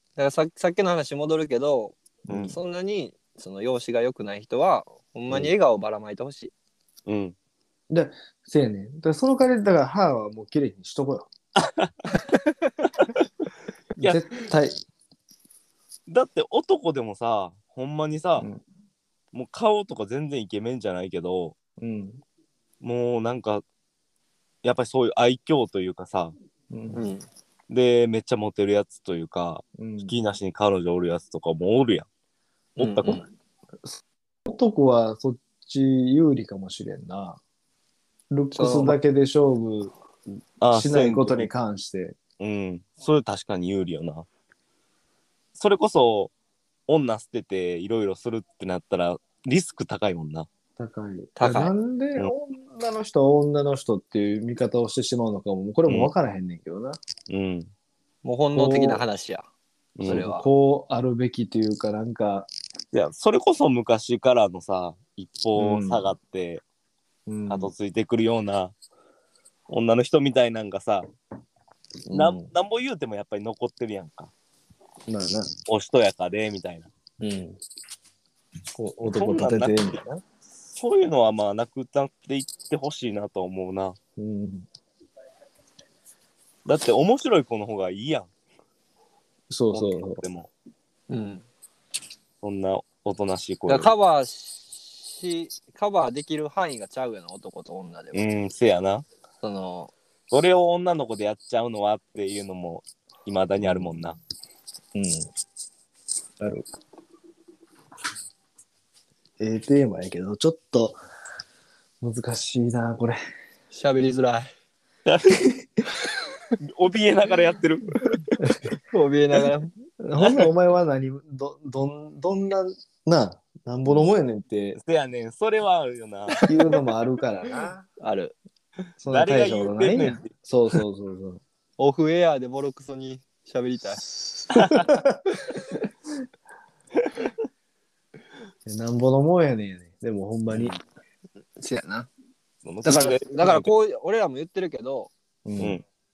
らささっきの話戻るけど、う。うん。そんなにその容姿が良くない人はほんまに笑顔をばらまいてほしい、うん、せやねん。だからその代わり、だから歯はもう綺麗にしとこ よ。いや絶対。だって男でもさ、ほんまにさ、うんもう顔とか全然イケメンじゃないけど、うん。もうなんか、やっぱりそういう愛嬌というかさ、うん。うんで、めっちゃモテるやつというか、うん引きなしに彼女おるやつとかもおるやん。おったことない。男はそっち有利かもしれんな。ルックスだけで勝負あーしないことに。関して。うん。それ確かに有利よな。それこそ、女捨てていろいろするってなったら、リスク高いもんな。高い。高いなんで女の人は女の人っていう見方をしてしまうのかも、これも分からへんねんけどな。うん。もう本能的な話やうんそれはこうあるべきというか、なんか、いや、それこそ昔からのさ、一歩下がって、うん後ついてくるような、女の人みたいなんがさ、なうんん、なんぼ言うてもやっぱり残ってるやんか。まあなおしとやかで、みたいな。うん。こう男立ててみたいな。そういうのはまあ、なくなっていってほしいなと思うな。うん。だって面白い子の方がいいやん。そうそうそう。でも、うんそんなおとなしい子だよからりカバーしカバーできる範囲がちゃうよな男と女でも、うん、せやな。そのそれを女の子でやっちゃうのはっていうのも、いまだにあるもんな。うん。ある。ええテーマやけど、ちょっと難しいな、これ。喋りづらい怯えながらやってる。 怯えながらほんならお前は何、ど、どん、どんな、な、なんぼのもんやねんってせやねん、それはあるよな。いうのもあるからな。あるそんな大誰したがこと言なっていんねねんん。そうそうそうそう。オフエアでボロクソに喋りたいなんぼのもんやねんやねでもほんまに。せやなそのだかそられだからこう俺らも言ってるけどう。うんん。